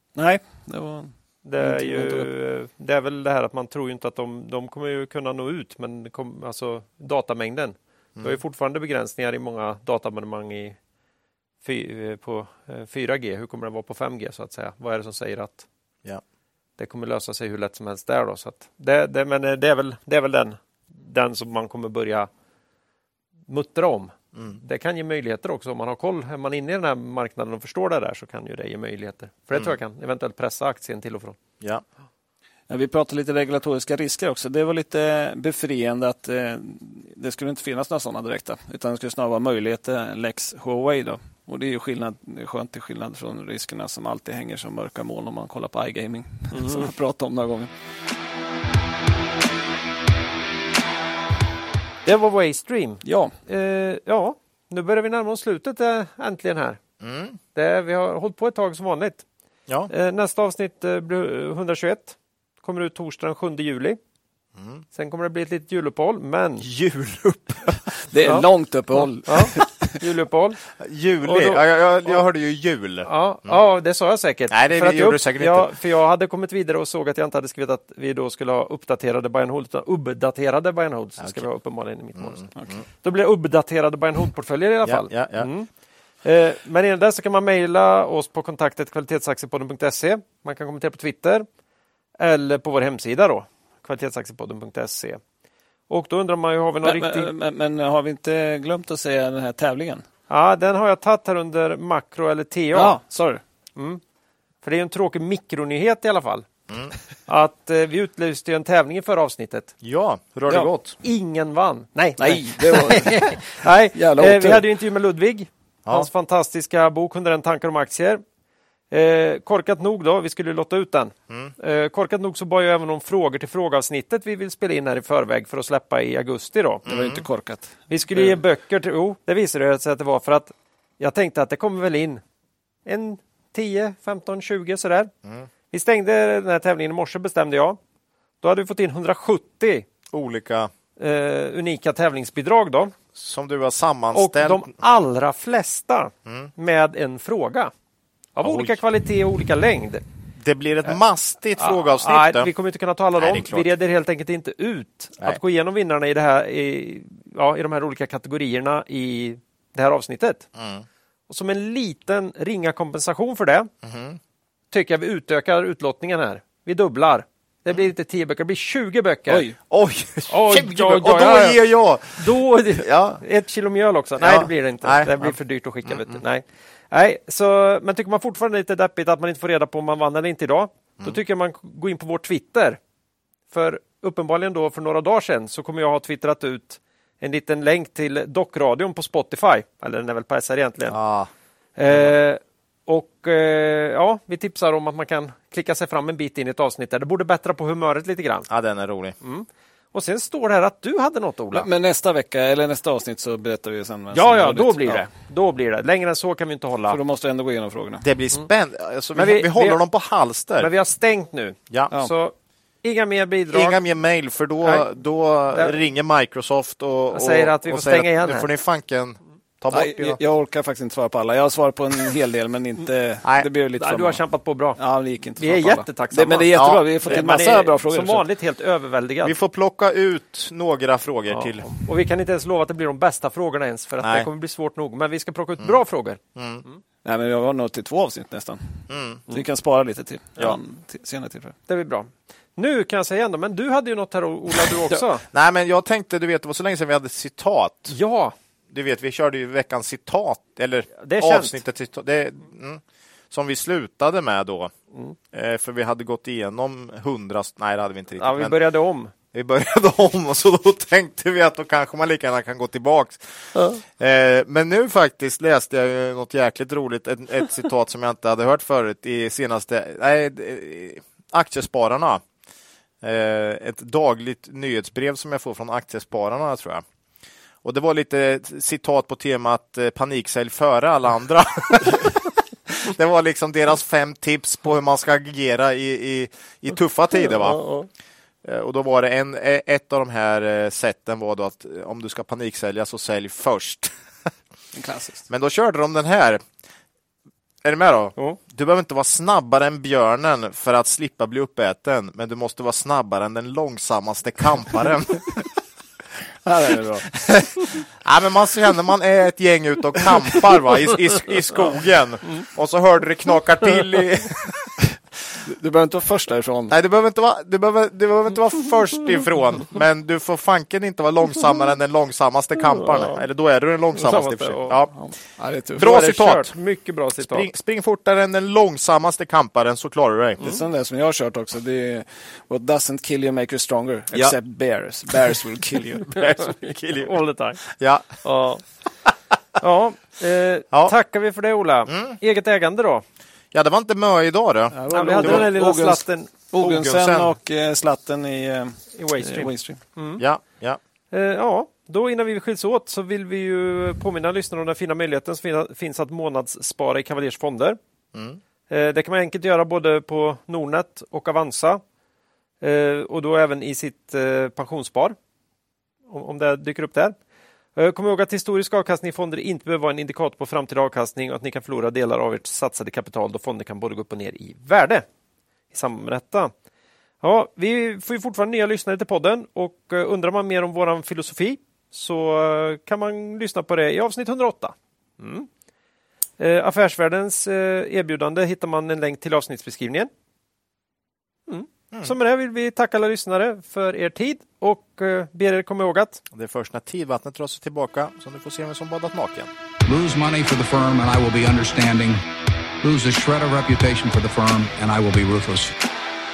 Nej, det var... Det är, ju, det är väl det här att man tror inte att de, de kommer ju kunna nå ut, men kom, alltså datamängden. Mm. Det har ju fortfarande begränsningar i många databonnemang i, på 4G. Hur kommer det vara på 5G så att säga? Vad är det som säger att ja. det kommer lösa sig hur lätt som helst där då? Så det, det, men det är, väl, det är väl den den som man kommer börja muttra om. Mm. Det kan ge möjligheter också om man har koll. Är man inne i den här marknaden och förstår det där så kan ju det ge möjligheter. För det mm. tror jag kan eventuellt pressa aktien till och från. Ja. Ja, vi pratade lite regulatoriska risker också. Det var lite befriande att eh, det skulle inte finnas några sådana direkta. Utan det skulle snarare vara möjligheter, lex Huawei. Då. Och det är ju skillnad, skönt till skillnad från riskerna som alltid hänger som mörka moln om man kollar på iGaming. Mm. som jag pratat om några gånger. Det var Waystream. Ja. Eh, ja, nu börjar vi närma oss slutet eh, äntligen här. Mm. Det, vi har hållit på ett tag som vanligt. Ja. Eh, nästa avsnitt eh, blir 121. Kommer ut torsdag den 7 juli. Mm. Sen kommer det bli ett litet juluppehåll, men... Juluppehåll? det är ja. långt uppehåll. Ja. Juluppehåll. Juli, då, ja, jag, jag hörde ju jul. Ja, mm. ja, det sa jag säkert. Nej, det, för det gjorde du säkert ja, inte. För jag hade kommit vidare och såg att jag inte hade skrivit att vi då skulle ha uppdaterade buy and hold, utan uppdaterade buy and hold. Så okay. ska vi ha uppenbarligen i mitt mål. Mm. Okay. Då blir det uppdaterade buy and hold-portföljer i alla fall. Ja, ja, mm. eh, men innan dess så kan man mejla oss på kontaktet kvalitetsaktiepodden.se. Man kan kommentera på Twitter eller på vår hemsida då, kvalitetsaktiepodden.se. Och då undrar man ju, har vi någon men, riktig... Men, men, har vi inte glömt att säga den här tävlingen? Ja, den har jag tagit här under makro eller TA. Ja, sorry. Mm. För det är en tråkig mikronyhet i alla fall. Mm. Att eh, vi utlyste en tävling i förra avsnittet. Ja, hur har det ja, gått? Ingen vann. Nej, nej. Det var... nej. Eh, vi hade ju intervju med Ludvig. Ja. Hans fantastiska bok 101 tankar om aktier. Eh, korkat nog då, vi skulle lotta ut den. Mm. Eh, korkat nog så bad jag även om frågor till frågeavsnittet vi vill spela in här i förväg för att släppa i augusti. Då. Det var inte korkat. Vi skulle ge böcker till... Jo, det visade sig att det var för att jag tänkte att det kommer väl in en 10, 15, 20 sådär. Mm. Vi stängde den här tävlingen i morse bestämde jag. Då hade vi fått in 170 olika eh, unika tävlingsbidrag. Då. Som du har sammanställt. Och de allra flesta mm. med en fråga. Av olika kvalitet och olika längd. Det blir ett mastigt äh, frågeavsnitt. Nej, vi kommer inte kunna ta alla dem. Vi reder helt enkelt inte ut nej. att gå igenom vinnarna i, det här, i, ja, i de här olika kategorierna i det här avsnittet. Mm. Och som en liten ringa kompensation för det mm. tycker jag vi utökar utlottningen här. Vi dubblar. Det blir inte 10 böcker, det blir 20 böcker. Oj, oj, oj, 20 oj, oj, Och då ger jag! Då, ja. Ett kilo mjöl också. Nej, det blir det inte. Nej. Det blir för dyrt att skicka. Mm. Nej. Nej, så, men tycker man fortfarande lite deppigt att man inte får reda på om man vann eller inte idag, mm. då tycker jag man går in på vår Twitter. För uppenbarligen då för några dagar sedan så kommer jag ha twittrat ut en liten länk till dockradion på Spotify. Eller den är väl på SR egentligen. Ah. Eh, och eh, ja, vi tipsar om att man kan klicka sig fram en bit in i ett avsnitt där det borde bättra på humöret lite grann. Ja, den är rolig. Mm. Och sen står det här att du hade något Ola. Men nästa vecka eller nästa avsnitt så berättar vi sen. Ja, ja, då blir det. Då blir det. Längre än så kan vi inte hålla. För då måste vi ändå gå igenom frågorna. Det blir spännande. Mm. Alltså, vi, vi, vi, håller vi, dem på halster. Men vi har stängt nu. Ja. Så inga mer bidrag. Inga mer mejl för då, då ringer Microsoft och, och säger att vi får stänga igen. Nu får ni fanken Ta bort Nej, jag, jag orkar faktiskt inte svara på alla. Jag har svarat på en hel del, men inte... Nej. det blev lite Nej, du har kämpat på bra. Ja, det gick inte Vi är jättetacksamma. Det, men det är jättebra. Ja, vi har fått Man massa är bra frågor. som vanligt helt överväldigad. Vi får plocka ut några frågor Ja. till. Och vi kan inte ens lova att det blir de bästa frågorna ens, för att Nej. det kommer bli svårt nog. Men vi ska plocka ut bra frågor. Nej, men jag har nått till två avsnitt nästan. Mm. Så vi kan spara lite till, Ja. en till senare tillfälle. Det blir bra. Nu kan jag säga ändå, men du hade ju något här Ola, du också. Nej, men jag tänkte, du vet, det var så länge sedan vi hade citat. Ja, Du vet, vi körde ju veckans citat, eller Det avsnittet citat, det, mm, som vi slutade med då. Mm. Eh, för vi hade gått igenom hundra, nej det hade vi inte riktigt. ja vi började om. vi började om och så då tänkte vi att då kanske man lika gärna kan gå tillbaks. Eh, men nu faktiskt läste jag något jäkligt roligt, ett, ett citat som jag inte hade hört förut i senaste, nej, eh, Aktiespararna. Eh, ett dagligt nyhetsbrev som jag får från Aktiespararna tror jag. Och det var lite citat på temat eh, paniksälj före alla andra. det var liksom deras fem tips på hur man ska agera i, i, i tuffa tider. Va? Eh, Och då var det en, eh, ett av de här sätten var då att om du ska paniksälja så sälj först. Klassiskt. Men då körde de den här. Är du med då? Jo. Du behöver inte vara snabbare än björnen för att slippa bli uppäten, men du måste vara snabbare än den långsammaste kamparen. Ja, det är bra. ja, men man känner man är ett gäng ute och kampar va? I, i, i skogen och så hörde det knakar till i... Du behöver inte vara först därifrån. Nej, du behöver, inte vara, du, behöver, du behöver inte vara först ifrån, men du får fanken inte vara långsammare än den långsammaste kamparen. Eller då är du den långsammaste. i och för sig. Ja. Ja. Bra citat. kört. Mycket bra citat. Spring, spring fortare än den långsammaste kamparen så klarar du dig. Det är sånt där som jag har kört också. Det är What doesn't kill you make you stronger. Ja. Except bears. Bears will kill you. Kill you. All the time. Ja. Ja. Eh, Ja. tackar vi för det Ola. Eget ägande då? Ja, det var inte mö idag då. Ja, Ja, vi hade den lilla Ogunst- slatten Ogunsen och eh, slatten i eh, i Waystream. Waystream. Ja, ja. Eh, ja, då innan vi skiljs åt så vill vi ju påminna lyssnarna om den fina möjligheten som fin- finns att månadsspara i Cavaliers fonder. Eh, det kan man enkelt göra både på Nordnet och Avanza eh, och då även i sitt eh, pensionsspar. Om, om det dyker upp där. Eh, kom ihåg att historisk avkastning i fonder inte behöver vara en indikator på framtida avkastning och att ni kan förlora delar av ert satsade kapital då fonder kan både gå upp och ner i värde i samband med detta. Ja, vi får ju fortfarande nya lyssnare till podden och eh, undrar man mer om vår filosofi så eh, kan man lyssna på det i avsnitt 108. Mm. Affärsvärldens erbjudande hittar man en länk till i avsnittsbeskrivningen. Mm. Så med det vill vi tacka alla lyssnare för er tid och eh, ber er komma ihåg att Det är först när tidvattnet drar sig tillbaka som du får se vem som badat naken. Lose money for the firm and I will be understanding. Lose a shred of reputation for the firm and I will be ruthless.